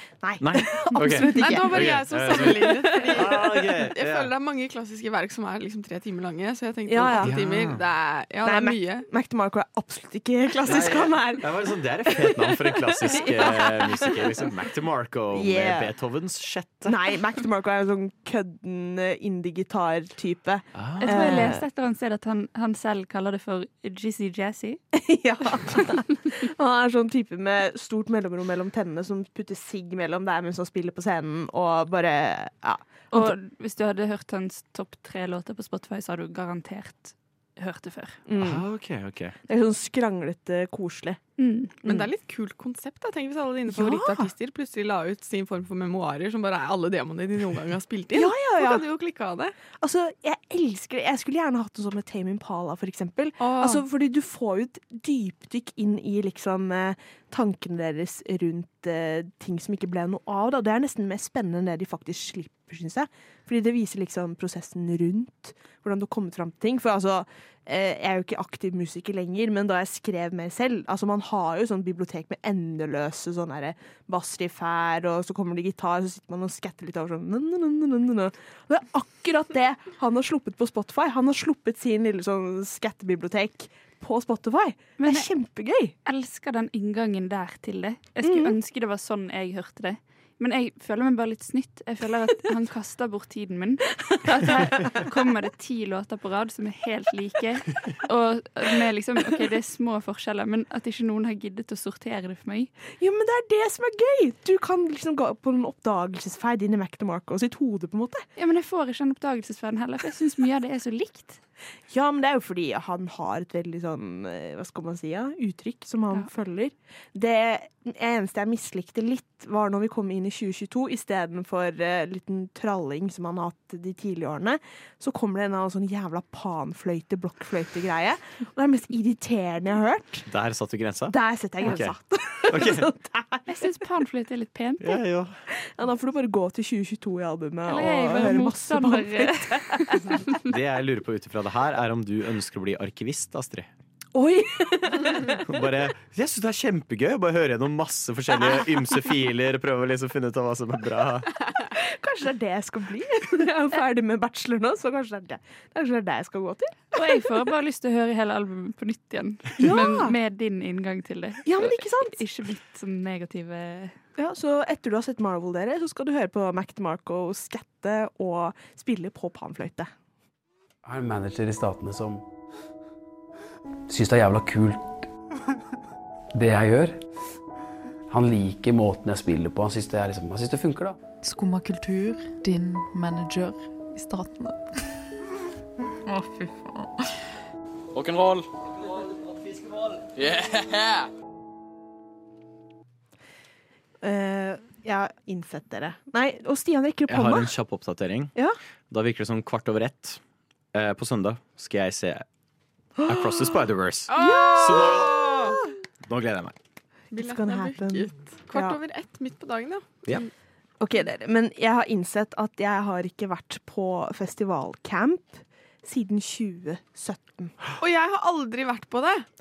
Nei. Nei? Absolutt okay. ikke. det var det jeg som Ja, sammenlignet. Fordi Ah, jeg føler det er mange klassiske verk som er liksom tre timer lange, så jeg tenkte Ja, ja. åtte timer. Det er, ja, det er Mac- mye. Mac DeMarco er absolutt ikke klassisk. Nei, Han er Det, var liksom, det er et fet navn for en klassisk eh, musiker. Liksom. Mac DeMarco Yeah. med Beethovens sjette. Nei, Mac DeMarco er en sånn kødden eh, indie-gitar-type. Ah. Jeg tror jeg Eh. leste et eller annet sted at han, han selv kaller det for Jizzy Jazzy. ja. Han er sånn type med stort mellomrom mellom tennene som putter sigg mellom dem mens han spiller på scenen, og bare Ja. Og hvis du hadde hørt hans topp tre låter på Spotify, så hadde du garantert hørt det før. Mm. Ah, ok, ok. Det er sånn skranglete koselig. Mm. Men det er litt kult konsept. da. Tenk hvis alle dine Ja. favorittartister plutselig la ut sin form for memoarer som bare er alle demonene de noen gang har spilt inn. Ja, ja, ja. Så kan du jo klikke av det. Altså, jeg elsker det. Jeg skulle gjerne hatt det sånn med Tame Impala, for eksempel. Ah. Altså, fordi du får jo et dypdykk inn i liksom eh, tankene deres rundt eh, ting som ikke ble noe av. Da. Det er nesten mer spennende enn det de faktisk slipper, syns jeg. Fordi det viser liksom prosessen rundt hvordan du har kommet fram til ting. For altså, jeg er jo ikke aktiv musiker lenger, men da jeg skrev mer selv Altså, man har jo sånn bibliotek med endeløse sånne bassriff her, og så kommer det gitar, så sitter man og skatter litt over sånn. Det er akkurat det han har sluppet på Spotify. Han har sluppet sin lille sånn skattebibliotek på Spotify. Men det er kjempegøy. Jeg elsker den inngangen der til det. Jeg skulle Mm. ønske det var sånn jeg hørte det. Men jeg føler meg bare litt snytt. Jeg føler at han kaster bort tiden min. At her kommer det ti låter på rad som er helt like. Og med liksom, ok, det er små forskjeller, men at ikke noen har giddet å sortere det for meg. Jo, men det er det som er gøy! Du kan liksom gå på en oppdagelsesferd inn i og sitt hode, på en måte. Ja, Men jeg får ikke den oppdagelsesferden heller, for jeg syns mye av det er så likt. Ja, men det er jo fordi han har et veldig sånn, eh, hva skal man si, ja, uttrykk som han Ja. følger. Det eneste jeg mislikte litt, var når vi kom inn i 2022, istedenfor uh, liten tralling som han har hatt de tidlige årene, så kommer det en annen sånn jævla panfløyte, blokkfløyte-greie. Og det er det mest irriterende jeg har hørt. Der satte du grensa. Der setter jeg grensa. Ok. okay. der Jeg syns panfløyte er litt pent. Ja, ja. Ja, da får du bare gå til 2022 i albumet Eller og høre masse panfløyte. Det jeg lurer på ut ifra det her, er om du ønsker å bli arkivist, Astrid. Oi! Bare, jeg syns det er kjempegøy å bare høre gjennom masse forskjellige ymse filer. Prøve å liksom finne ut av hva som er bra. Kanskje det er det jeg skal bli? Jeg er jo ferdig med bachelor nå, så kanskje det er det, kanskje det, er det jeg skal gå til? Og jeg får bare lyst til å høre hele albumet på nytt igjen. Ja! Men med din inngang til det. Ja, men ikke sant? Ikke blitt sånn negative Ja, så etter du har sett Marvel, dere, så skal du høre på Mac DeMarco skatte og spille på panfløyte. Jeg har en manager i Statene som syns det er jævla kult det jeg gjør. Han liker måten jeg spiller på. Han syns det, liksom, det funker, da. Skumma kultur, din manager i staten. Å, fy faen. Rock'n'roll. Yeah! Eh, jeg har innsett dere. Nei, og Stian rekker opp Jeg har en kjapp oppdatering. Ja. Da virker det som kvart over ett. uh, på søndag skal jeg se Across the Spider-Verse. Så nå, nå gleder jeg meg. It's gonna Billetten er happen. booket. Kvart Ja. over ett midt på dagen, ja. Ja. Ok, dere, men jeg har innsett at jeg har ikke vært på festivalcamp siden 2017. Og jeg har aldri vært på det.